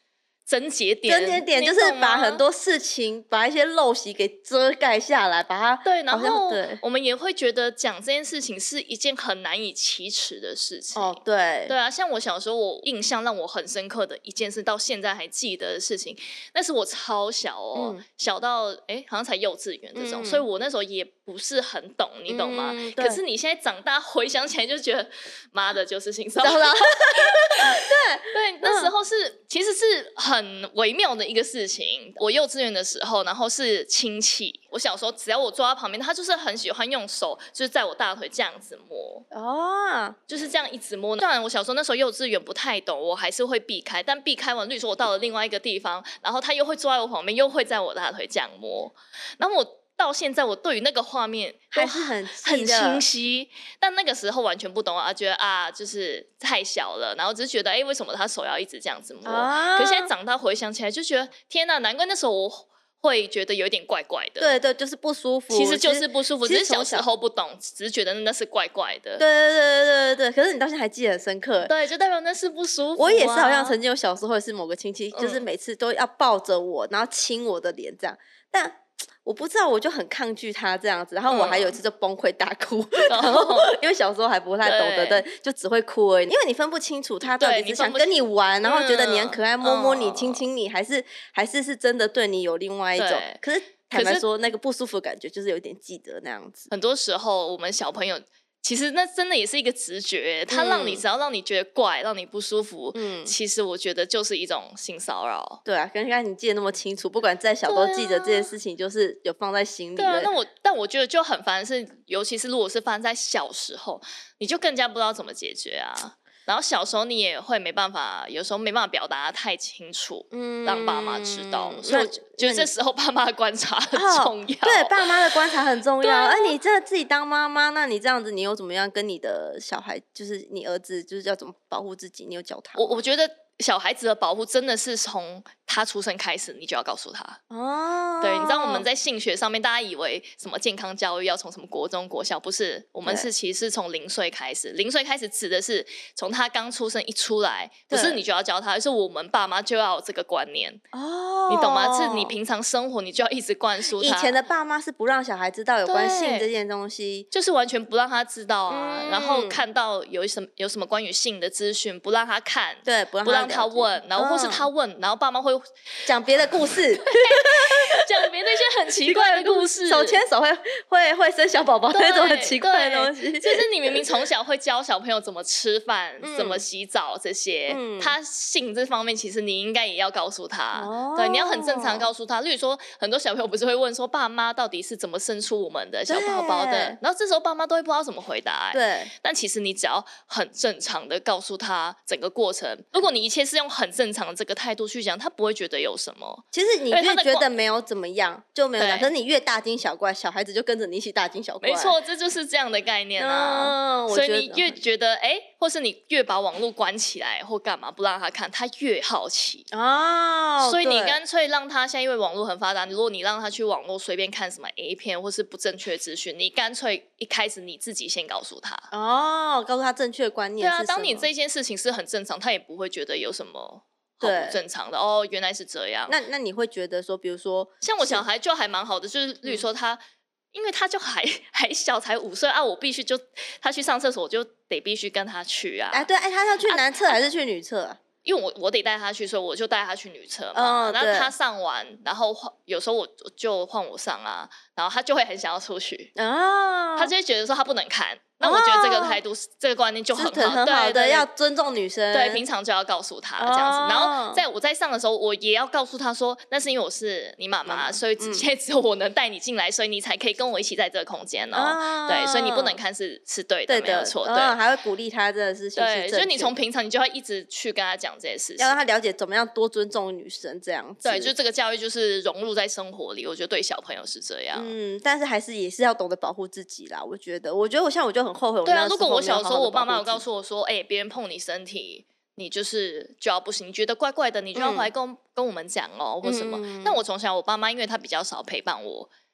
症结点。根结点你就是懂把吗很多事情，把一些陋习给遮盖下来，把它对，然好像后对我们也会觉得讲这件事情是一件很难以启齿的事情。哦，对对啊，像我小时候，我印象让我很深刻的一件事，到现在还记得的事情，那是我超小哦，嗯小到哎、诶好像才幼稚园这种，嗯所以我那时候也不是很懂，你懂吗？嗯对可是你现在长大回想起来，就觉得妈的，就是性骚然后扰。 然后对，那嗯时候是、其实是很微妙的一个事情。我幼稚园的时候，然后是亲戚，我小时候只要我坐他旁边，他就是很喜欢用手，就是在我大腿这样子摸。哦，就是这样一直摸。当然，我小时候那时候幼稚园不太懂，我还是会避开。但避开完，例如说我到了另外一个地方，然后他又会坐在我旁边，又会在我大腿这样摸。然后我到现在，我对于那个画面都还是很很细的清晰，但那个时候完全不懂啊，觉得啊就是太小了，然后只是觉得哎、为什么他手要一直这样子摸？啊可是现在长大回想起来，就觉得天呐，难怪那时候我会觉得有点怪怪的。。对对，就是不舒服，其实就是不舒服，其只实是小从时小候不懂，只是觉得那是怪怪的。对对对对对对，可是你到现在还记得很深刻。欸对，就代表那是不舒服、啊我也是，好像曾经有小时候也是某个亲戚，就是嗯每次都要抱着我，然后亲我的脸这样，但我不知道，我就很抗拒他这样子，然后我嗯还有一次就崩溃大哭，然后因为小时候还不太懂得，对对，就只会哭而已，因为你分不清楚他到对底你分是想不跟清你玩，然后觉得你很可爱，摸摸你、嗯亲亲你，还是还是是真的对你有另外一种对，可是可坦白是说，那个不舒服的感觉就是有点记得那样子， 很多时候我们小朋友其实那真的也是一个直觉，他让你嗯只要让你觉得怪，让你不舒服，嗯。其实我觉得就是一种性骚扰。对啊，跟刚才你记得那么清楚，不管再小都对记得啊这件事情，就是有放在心里对啊的，那我但我觉得就很烦是，尤其是如果是发生在小时候，你就更加不知道怎么解决啊。然后小时候你也会没办法，有时候没办法表达得太清楚，嗯让爸妈知道。所以那我觉那得这你时候爸妈的观察 很哦重要。对爸妈的观察很重对要。啊而你真的自己当妈妈，那你这样子，你又怎么样跟你的小孩，就是你儿子，就是要怎么保护自己？你有教他我吗？我觉得小孩子的保护真的是从他出生开始，你就要告诉他。哦，对，你知道我们在性学上面，大家以为什么健康教育要从什么国中、国小，不是？我们对是其实是从零岁开始，零岁开始指的是从他刚出生一出来，不是对你就要教他，而是我们爸妈就要有这个观念，哦，你懂吗？是你平常生活你就要一直灌输他。以前的爸妈是不让小孩知道有关性对这件东西。就是完全不让他知道啊，然后嗯看到有什么有什么关于性的资讯，不让他看，对，不让不让他了解问，然后或是嗯他问，然后爸妈会讲别的 故事，讲别那些很奇怪的故事。 手牵手会会会生小宝宝对那种很奇怪的对东西，就是你明明从小会教小朋友怎么吃饭、嗯怎么洗澡这些，嗯他性这方面其实你应该也要告诉他，哦对，你要很正常告诉他。例如说，很多小朋友不是会问说，爸妈到底是怎么生出我们的小宝宝的对？然后这时候爸妈都会不知道怎么回答、哎对。但其实你只要很正常的告诉他整个过程，如果你一切是用很正常的这个态度去讲，他不会觉得有什么。其实你因为他越的觉光得没有怎么样，就没有对讲。可是你越大惊小怪，小孩子就跟着你一起大惊小怪。没，错，这就是这样的概念啊。嗯，我所以觉你得越觉得哎、诶或是你越把网络关起来或干嘛不让他看，他越好奇。哦，所以你对干脆让他现在因为网络很发达，如果你让他去网络随便看什么 A 片或是不正确资讯，你干脆一开始你自己先告诉他。哦，告诉他正确的观对念是啊，什么。当你这件事情是很正常，他也不会觉得有什么好对不正常的哦，原来是这样。那那你会觉得说，比如说，像我小孩就还蛮好的，就是例如嗯说他，因为他就还 还小，才五岁啊，我必须就他去上厕所，我就得必须跟他去啊。哎，对，哎，他要去男厕还是去女厕啊？因为我我得带他去，所以我就带他去女厕嘛。哦然后对他上完，然后换有时候我就换我上啊，然后他就会很想要出去，哦，他就会觉得说他不能看。那我觉得这个态度是、这个观念就很是好，很很对好的，对要尊重女生。对平常就要告诉他这样子。哦然后在我在上的时候，我也要告诉他说，那是因为我是你妈妈，妈妈所以只嗯现在只 有我能带你进来，所以你才可以跟我一起在这个空间哦。哦，对，所以你不能看是是对的，对没有的，错。嗯对、还会鼓励他这个事情对，是所以正你确从的平常你就要一直去跟他讲这些事情要。让他了解怎么样多尊重女生这样子。对，就这个教育就是融入在生活里，我觉得对小朋友是这样。嗯，但是还是也是要懂得保护自己啦。我觉得，我觉得我像我就很后悔我对那啊，时如果候我没小有时好候好地我爸保妈护有告自己诉我说，哎、别人碰你身体，你就是就要不行，你觉得怪怪的，你就要回来跟、跟我们讲哦，或什么。嗯但我从小我爸妈因为他比较少陪伴我，